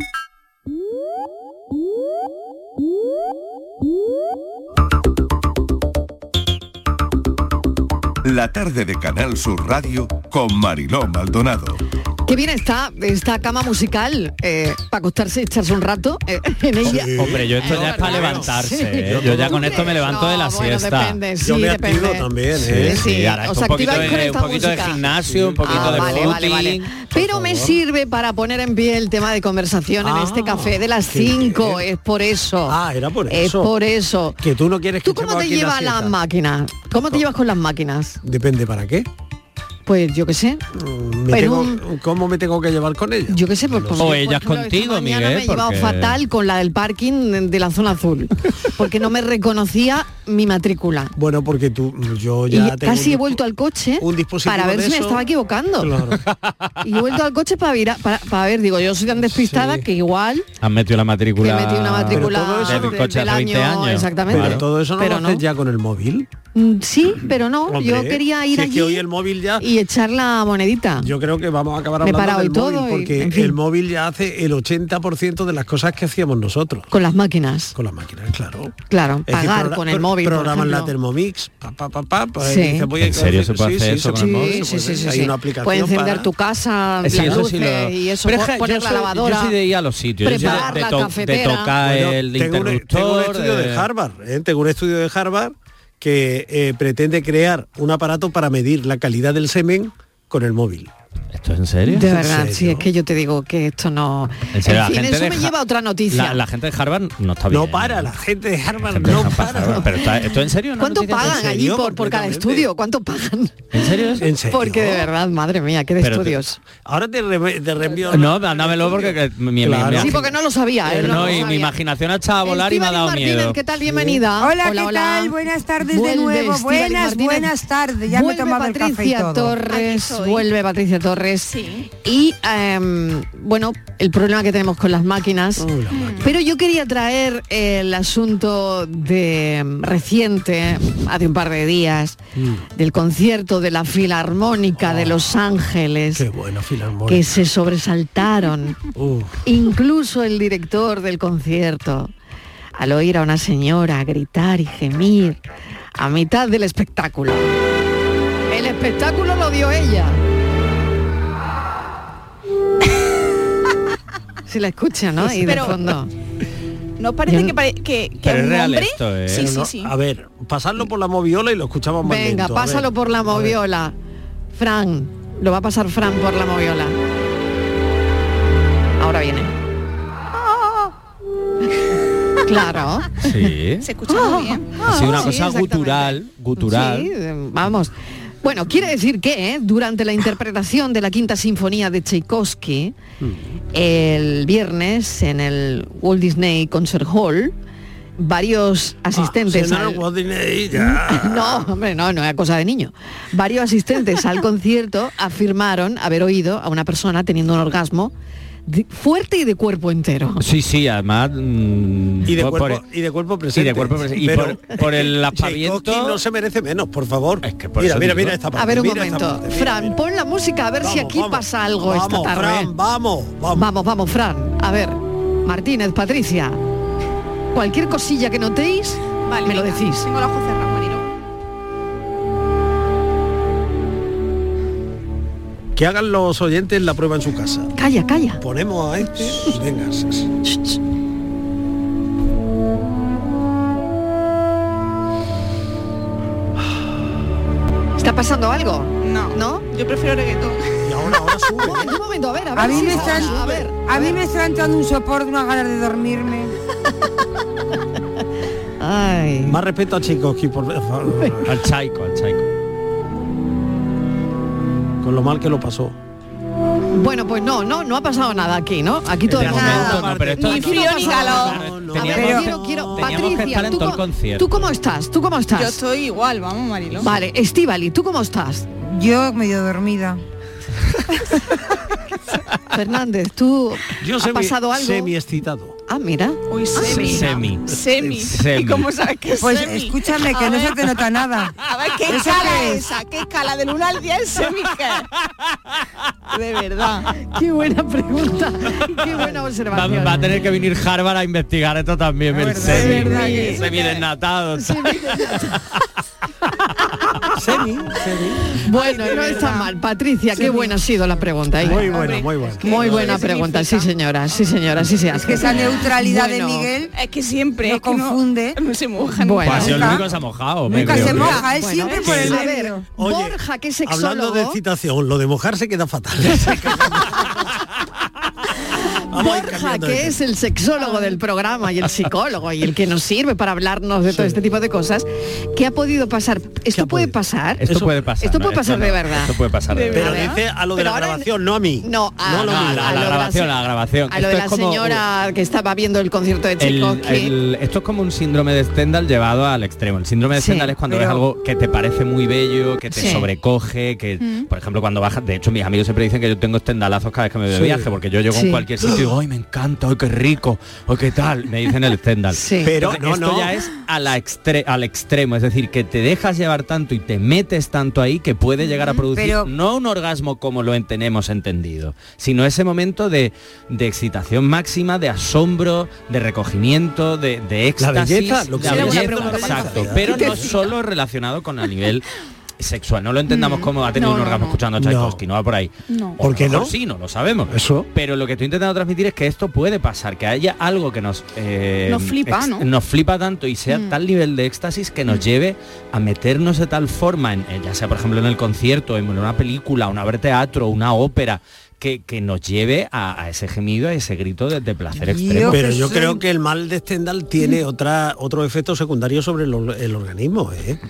La tarde de Canal Sur Radio con Mariló Maldonado. Qué bien está esta cama musical eh, para acostarse y echarse un rato eh, en ella. Hombre, yo esto ya es para levantarse. ¿eh? Yo ya con esto me levanto de la No, bueno, siesta. depende, Yo sí, me activo depende. también, Sí, ¿eh? sí, Sí, ahora os esto un poquito, activáis con de, un esta poquito de música. gimnasio, un poquito Ah, de vale, vale, footing. vale. Pero me sirve para poner en pie el tema de conversación en este café de las 5. Es por eso. Ah, era por eso. Es por eso. Que tú no quieres que ¿Tú cómo echemos te aquí la llevas siesta. las máquinas? ¿Cómo te llevas con las máquinas? Depende para qué. Pues yo qué sé. Me Pero tengo- ¿Cómo me tengo que llevar con ella? Pues Yo qué sé, pues, por O ellas contigo, Mañana Miguel. me he llevado porque- fatal con la del parking de la zona azul, porque no me reconocía mi matrícula. Bueno, porque tú, yo Y ya tengo casi he un- vuelto al coche para ver de si me eso. estaba equivocando. Y he vuelto al coche para, virar- para, para ver, digo, yo soy tan despistada que igual Han metido la matrícula. Que he metido una matrícula Pero todo eso- del coche del hace 20 año, años. exactamente. Claro. todo eso no Pero lo haces ya con el móvil. mm, sí, pero no, yo Hombre, quería si ir es que allí hoy el móvil ya y echar la monedita. Yo creo que vamos a acabar Me he hablando parado del y todo móvil y, porque en fin. el móvil ya hace el 80% de las cosas que hacíamos nosotros. Con las máquinas. Con las máquinas, claro. Claro, Es que pagar progra- con el pro- móvil. por Programan la ejemplo. Thermomix, pa, pa, pa, pa, pa, Sí. y dices, voy a ¿En serio se puede sí, hacer sí, eso se con el puede, móvil? Sí, se sí, puede. sí, Hay sí. Puedes una aplicación encender para... tu casa, Sí, las eso sí luces lo- y eso, Pero po- es que yo poner la soy- lavadora. Yo soy de ir a los sitios. Yo soy preparar Pues, de, la de, eh, to- de cafetera. tocar Bueno, el tengo un- interruptor. tengo un estudio de eh, Harvard, ¿eh? tengo un estudio de Harvard que eh, pretende crear un aparato para medir la calidad del semen con el móvil. ¿Esto es en serio? De verdad, sí, es que yo te digo que esto no... En serio, En fin, eso de me Ha- lleva a otra noticia. La, la gente de Harvard no está bien. No para, la gente de Harvard Gente de no Harvard, para. Pero está- esto en serio, ¿no? ¿Cuánto pagan allí serio? por, por cada Completamente. estudio? ¿Cuánto pagan? ¿En serio? ¿En serio? Porque de verdad, madre mía, qué de Pero te- estudios. Ahora te, re- te reenvío... No, dámelo porque que mi, mi- Claro. mi- Sí, Sí, porque no lo sabía. ¿eh? no, No, lo y mi sabía. imaginación ha echado a volar y me ha Estíbaliz dado Martínez, miedo. ¿Qué tal? Bienvenida. Hola, ¿qué tal? Buenas tardes de nuevo. Estíbaliz Buenas, Martínez. buenas tardes. Ya me he Vuelve tomado el Patricia café y todo. Aquí Torres, estoy. vuelve Patricia Torres. Sí. Y em, bueno, el problema que tenemos con las máquinas. Pero yo quería traer el asunto de em, reciente, hace un par de días, Mm. del concierto de la Filarmónica Oh, de Los Ángeles, Qué bueno, Filarmónica. que se sobresaltaron. Uf. Incluso el director del concierto, al oír a una señora gritar y gemir a mitad del espectáculo. El espectáculo lo dio ella. Si la escucha, ¿no? Y de Pero- fondo. ¿No parece que, pare- que, que Pero es un real hombre? esto, ¿eh? Sí, Pero sí, no- sí. A ver, pasarlo por la moviola y lo escuchamos más Venga, lento, a ver. pásalo por la A ver. moviola. Fran, lo va a pasar Fran por la moviola. Ahora viene. claro. Ah, Sí. Se escucha muy bien. Ha sido una Sí, cosa exactamente. gutural, gutural. Sí, eh, vamos. Bueno, quiere decir que eh, durante la interpretación de la Quinta Sinfonía de Tchaikovsky, el viernes en el Walt Disney Concert Hall, varios Ah, Si asistentes no, al- Walt Disney, ya. no, hombre, no, no era cosa de niño. Varios asistentes al concierto afirmaron haber oído a una persona teniendo un orgasmo de- fuerte y de cuerpo entero. Sí, sí, además... mm, Y de, por- cuerpo, por- y de cuerpo presente. Y de cuerpo presente. Y Pero por- por el Tchaikovsky aspaviento- no se merece menos, por favor. Es que por mira, eso mira, digo. mira esta parte. A ver un mira esta momento. parte, mira, Fran, mira. pon la música a ver si Vamos, aquí vamos. pasa algo esta Vamos, tarde. ¿eh? Fran, vamos, vamos. Vamos, vamos, Fran. A ver, Martínez, Patricia. Cualquier cosilla que notéis, Vale, me lo venga. decís. Tengo los ojos cerrados, Marino. Que hagan los oyentes la prueba en su casa. Calla, calla. Ponemos a este. Venga, sí, sí. Ch, ch. ¿Está pasando algo? No. ¿No? Yo prefiero reggaetón. y ahora, ahora sube. Un momento, a ver, a ver. A mí si me está- están, a ver. a mí me está entrando un sopor de una ganas de dormirme. Ay. Más respeto a Tchaikovsky, por favor, Al chaico, al chaico. con lo mal que lo pasó. Bueno, pues no, no, no ha pasado nada aquí, ¿no? Aquí todo De el momento mundo. no, pero esto Ni no- frío ni no, calor. Claro, teníamos- a ver, quiero, quiero- teníamos que Patricia, estar en ¿tú, todo el cómo- concierto. ¿tú cómo estás? ¿Tú cómo estás? Yo estoy igual, vamos, Mariló. Vale, Estivali, ¿tú cómo estás? Yo medio dormida. Fernández, ¿tú Yo ha semi, pasado algo? semi excitado. Ah, mira. Uy, semi. Eh, Semi. Semi. Semi. ¿Y cómo sabes que es Pues semi? escúchame, que A no ver. se te nota nada. A ver, ¿qué ¿Eso escala qué es es? esa? ¿Qué escala del 1 al ¿eh, 10 semi qué? De verdad. Qué buena pregunta. Qué buena Va, observación. va a tener que venir Harvard a investigar esto también, el verdad, semi. es verdad que- semi desnatado. Semi, semi. Bueno, no está mal. Patricia, qué buena ha sido la pregunta. ¿eh? Muy buena, muy buena. Muy buena Eso pregunta, sí significa. señora, sí señora, sí se hace. Que esa neutralidad Bueno, de Miguel Es que siempre Lo es que no- confunde. No, se moja Bueno. bueno. Ah, Ha sido el Nunca- único que se ha mojado. me nunca creo se yo. moja, él Bueno, siempre que- por el a ver, nervio. Oye, Borja, que es Hablando sexólogo. de excitación, lo de mojarse queda fatal. Vamos a ir Borja, cambiando de que tema. es el sexólogo del programa y el psicólogo y el que nos sirve para hablarnos de todo este tipo de cosas, ¿qué ha podido pasar? ¿Esto ha puede podido? pasar? Esto Eso- puede pasar. esto ¿no? puede pasar de no, verdad. Esto puede pasar de De verdad. Pero ¿verdad? dice a lo de Pero la ahora- grabación, no a mí. No, a, No, lo No, mío. la, a la lo de grabación, se- la grabación. A lo Esto de es la como un- señora que estaba viendo el concierto de El- Chekhov. que- el- esto es como un síndrome de Stendhal llevado al extremo. El síndrome de Sí, Stendhal es cuando pero- ves algo que te parece muy bello, que te Sí. sobrecoge, que, por ejemplo, cuando bajas... De hecho, mis amigos siempre dicen que yo tengo Stendhalazos cada vez que me voy de Sí. viaje, porque yo llego Sí. a cualquier sitio y digo, ¡ay, me encanta! ¡ay, qué rico! ¡ay, qué tal! Me "Este dicen el Stendhal. Sí. Pero Entonces, no, no. esto ya es a la extre- al extremo, es decir, que te dejas llevar tanto y te metes tanto ahí que puede llegar Mm, a producir pero- no un orgasmo como lo en- tenemos entendido, sino ese momento de, de excitación máxima, de asombro, de recogimiento, de, de éxtasis, belleza, lo que la sea. Era belleza, una pregunta para exacto, Patricia. pero no solo relacionado con el nivel sexual, no lo entendamos como ha tenido Mm. no, un no, orgasmo no. escuchando a No. Tchaikovsky, no va por ahí. No. O a lo ¿Por qué mejor no? Sí, no lo sabemos. Eso. Pero lo que estoy intentando transmitir es que esto puede pasar, que haya algo que nos... eh, Nos flipa, ex- ¿no? Mm. Nos flipa tanto y sea tal nivel de éxtasis que nos lleve a meternos de tal forma, en, en- ya sea por ejemplo en el concierto, en una película, una obra de teatro, una ópera, que, que nos lleve a, a ese gemido, a ese grito de, de placer Yo- extremo. Pero yo Jesús. creo que el mal de Stendhal tiene otra, otro efecto secundario sobre el, or- el organismo. ¿eh?